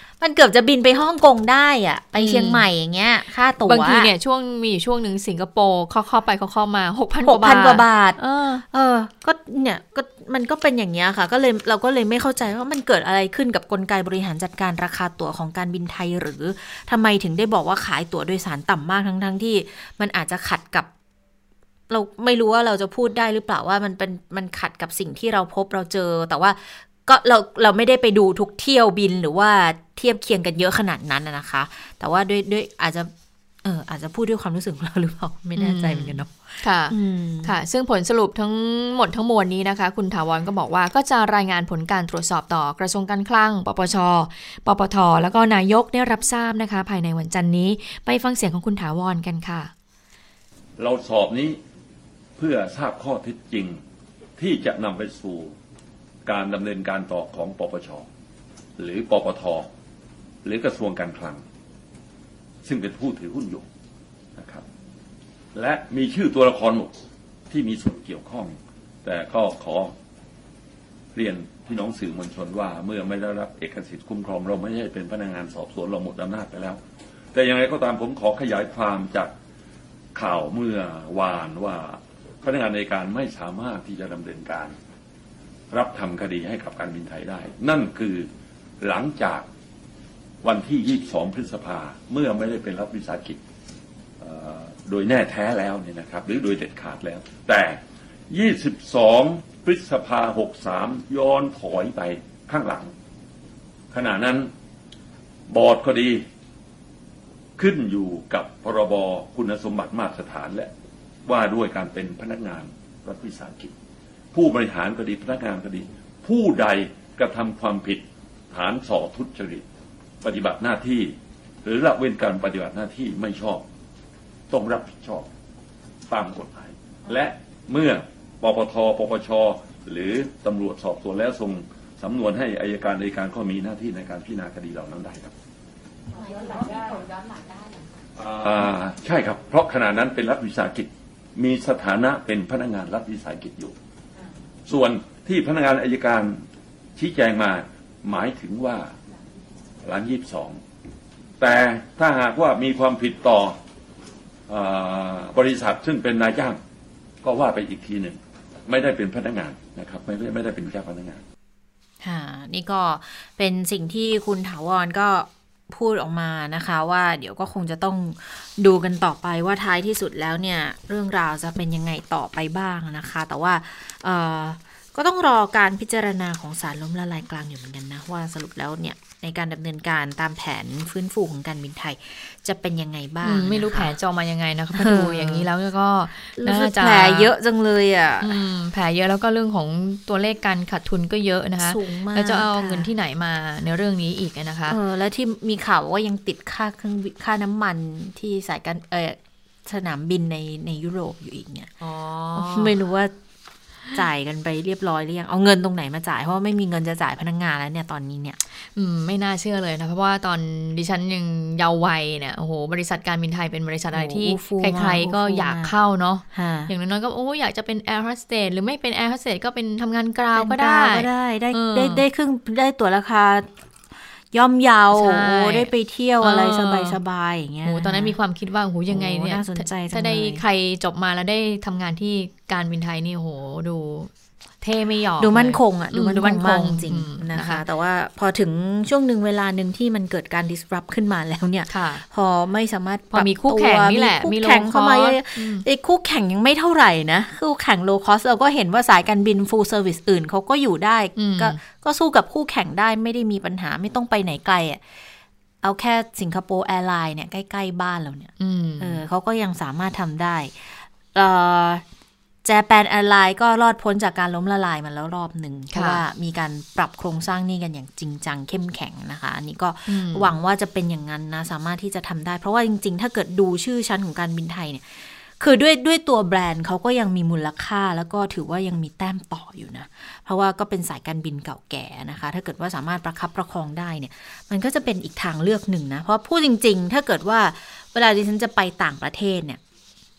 มันเกือบจะบินไปฮ่องกงได้อะไปเชียงใหม่อย่างเงี้ย ค่าตั๋วบางทีเนี่ยช่วงมีอยู่ช่วงหนึ่งสิงคโปร์เข้าเข้าไปเขาเข้ามาหกพันหกกว่าพันบาทกว่าบาท เออ เออ ก็เนี่ยก็มันก็เป็นอย่างเงี้ยค่ะ ก็เลยเราก็เลยไม่เข้าใจว่ามันเกิดอะไรขึ้นกับกลไกบริหารจัดการราคาตั๋วของการบินไทยหรือทำไมถึงได้บอกว่าขายตั๋วโดยสารต่ำมากทั้งทั้งๆที่ มันอาจจะขัดกับ เราไม่รู้ว่าเราจะพูดได้หรือเปล่าว่ามันเป็นมันขัดกับสิ่งที่เราพบเราเจอ แต่ว่าก็เราเราไม่ได้ไปดูทุกเที่ยวบินหรือว่าเทียบเคียงกันเยอะขนาดนั้นน่ะนะคะ แต่ว่าด้วยด้วยอาจจะเอออาจจะพูดด้วยความรู้สึกของเราหรือเปล่าไม่แน่ใจเหมือนกันเนาะค่ะอืมค่ะ ซึ่งผลสรุปทั้งหมดทั้งมวลนี้นะคะ คุณถาวรก็บอกว่าก็จะรายงานผลการตรวจสอบต่อกระทรวงการคลัง ปปช ปปท แล้วก็นายกได้รับทราบนะคะ ภายในวันจันทร์นี้ ไปฟังเสียงของคุณถาวรกันค่ะ เราสอบนี้ เพื่อทราบข้อเท็จจริงที่จะนำไปสู่การดำเนินการต่อของปปช หรือปปท หรือกระทรวงการคลัง ซึ่งเป็นผู้ถือหุ้นอยู่นะครับ และมีชื่อตัวละครหมดที่มีส่วนเกี่ยวข้อง แต่ก็ขอเรียนพี่น้องสื่อมวลชนว่า เมื่อไม่ได้รับเอกสิทธิ์คุ้มครองเราไม่ใช่เป็นพนักงานสอบสวนเราหมดอำนาจไปแล้ว แต่อย่างไรก็ตามผมขอขยายความจากข่าวเมื่อวานว่า พนักงานในการไม่สามารถที่จะดำเนินการ รับทำคดีให้กับการบินไทยได้ นั่นคือหลังจากวันที่ 22 พฤษภาเมื่อไม่ได้เป็นรัฐวิสาหกิจโดยแน่แท้แล้วเนี่ยนะครับ หรือโดยเด็ดขาดแล้ว แต่ 22 พฤษภา 63 ย้อนถอยไปข้างหลัง ขณะนั้นบอร์ดก็ดี ขึ้นอยู่กับพรบคุณสมบัติมาตรฐานและ ว่าด้วยการเป็นพนักงานรัฐวิสาหกิจ ผู้บริหารก็ดีพนักงานก็ดี ผู้ใดกระทำความผิดฐานส่อทุจริต ปฏิบัติหน้าที่ หรือละเว้นการปฏิบัติหน้าที่ไม่ชอบ ต้องรับผิดชอบตามกฎหมาย และเมื่อปปทปปชหรือตำรวจสอบสวนแล้วส่งสำนวนให้อายการอัยการก็มีหน้าที่ในการพิจารณาคดีเหล่านั้นได้ครับอ่าใช่ครับ เพราะขณะนั้นเป็นรัฐวิสาหกิจ มีสถานะเป็นพนักงานรัฐวิสาหกิจอยู่ ส่วนที่พนักงานอายการชี้แจงมาหมายถึงว่าหลังยี่สองแต่ถ้าหากว่ามีความผิดต่ออบริษัทซึ่งเป็นนายจ้างก็ว่าไปอีกทีหนึ่ง ไม่ได้เป็นพนักงานนะครับ ไม่ไม่ไม่ได้เป็นเจ้าพนักงานค่ะนี่ก็เป็นสิ่งที่คุณถาวรก็ พูดออกมานะคะว่าเดี๋ยวก็คงจะต้องดูกันต่อไปว่าท้ายที่สุดแล้วเนี่ย เรื่องราวจะเป็นยังไงต่อไปบ้างนะคะ แต่ว่า ก็ต้องรอการพิจารณาของศาลล้มละลายกลางอยู่เหมือนกันนะ ว่าสรุปแล้วเนี่ยในการดำเนินการตามแผนฟื้นฟูของการบินไทย จะเป็นยังไงบ้าอืงมไม่รู้นะคะแผนจะออกมายังไงนะคะพอดูอย่างนี้แล้วก็รู้น่าสึกจะแผลเยอะจังเลยอะอืมแผลเยอะแล้วก็เรื่องของตัวเลขการขาดทุนก็เยอะนะคะสูงมากแล้วจะเอาค่ะเงินที่ไหนมาในเรื่องนี้อีกนะคะเออแล้วที่มีข่าวว่ายังติดค่าเครื่องบินค่าน้ำมันที่สายการเออสนามบินในในยุโรปอยู่อีกเนี่ยอ๋อไม่รู้ว่า จ่ายกันไปเรียบร้อยหรือยังเอาเงินตรงไหนมาจ่ายเพราะว่าไม่มีเงินจะจ่ายพนักงานแล้วเนี่ยตอนนี้เนี่ยอืมไม่น่าเชื่อเลยนะเพราะว่าตอนดิฉันยังเยาว์วัยเนี่ยโอ้โหบริษัทการบินไทยเป็นบริษัทอะไรที่โอ้ฟูใคมารๆก็ฟูมากอยากเข้าเนาะฮะอย่างน้อยๆก็โอ้อยากจะเป็นแอร์โฮสเตสหรือไม่เป็นแอร์โฮสเตสก็เป็นทำงานกราวก็เป็นได้ก็ได้ได้เออได้ได้ครึ่งได้ตั๋วราคา ย่อมเยาวใช่โอ้ได้ไปเที่ยวอะไรเออสบายสบายๆอย่างเงี้ยโอ้ตอนนั้นมีความคิดว่าโอ้โหยังไงเนี่ยโอ้น่าสนใจจังถ้าได้เลยใครจบมาแล้วได้ทำงานที่การบินไทยนี่โอ้โหดู เท่ไม่หยอกดูมั่นเลยคงอะอืมดูมั่นดูคมั่งนคงมากจริงอืมๆนะนะคะคะ แต่ว่าพอถึงช่วงหนึ่งเวลาหนึ่งที่มันเกิดการ disrupt ขึ้นมาแล้วเนี่ยค่ะพอไม่สามารถพอมีคู่แข่งนี่แหละ มีมีคู่แข่ง low เข้ามา cost เยอะอืมไอ้คู่แข่งยังไม่เท่าไหร่นะ คู่แข่ง low cost เราก็เห็นว่าสายการบิน full service อื่นเขาก็อยู่ได้อืมก็ก็สู้กับคู่แข่งได้ไม่ได้มีปัญหาไม่ต้องไปไหนไกลอะเอาแค่สิงคโปร์แอร์ไลน์เนี่ยใกล้ ๆ บ้านเราเนี่ยอืมเออเขาก็ยังสามารถทำได้เออแจแปนแอร์ไลน์ก็รอดพ้นจากการล้มละลายมาแล้วรอบหนึ่งเพราะว่ามีการปรับโครงสร้างหนี้กันอย่างจริงจังเข้มแข็งนะคะ อันนี้ก็อืมหวังว่าจะเป็นอย่างนั้นนะ สามารถที่จะทำได้ เพราะว่าจริง ๆ ถ้าเกิดดูชื่อชั้นของการบินไทยเนี่ย คือด้วยด้วยตัวแบรนด์เขาก็ยังมีมูลค่าแล้วก็ถือว่ายังมีแต้มต่ออยู่นะ เพราะว่าก็เป็นสายการบินเก่าแก่นะคะ ถ้าเกิดว่าสามารถประคับประคองได้เนี่ย มันก็จะเป็นอีกทางเลือกหนึ่งนะ เพราะพูดจริง ๆ ถ้าเกิดว่าเวลาดิฉันจะไปต่างประเทศเนี่ย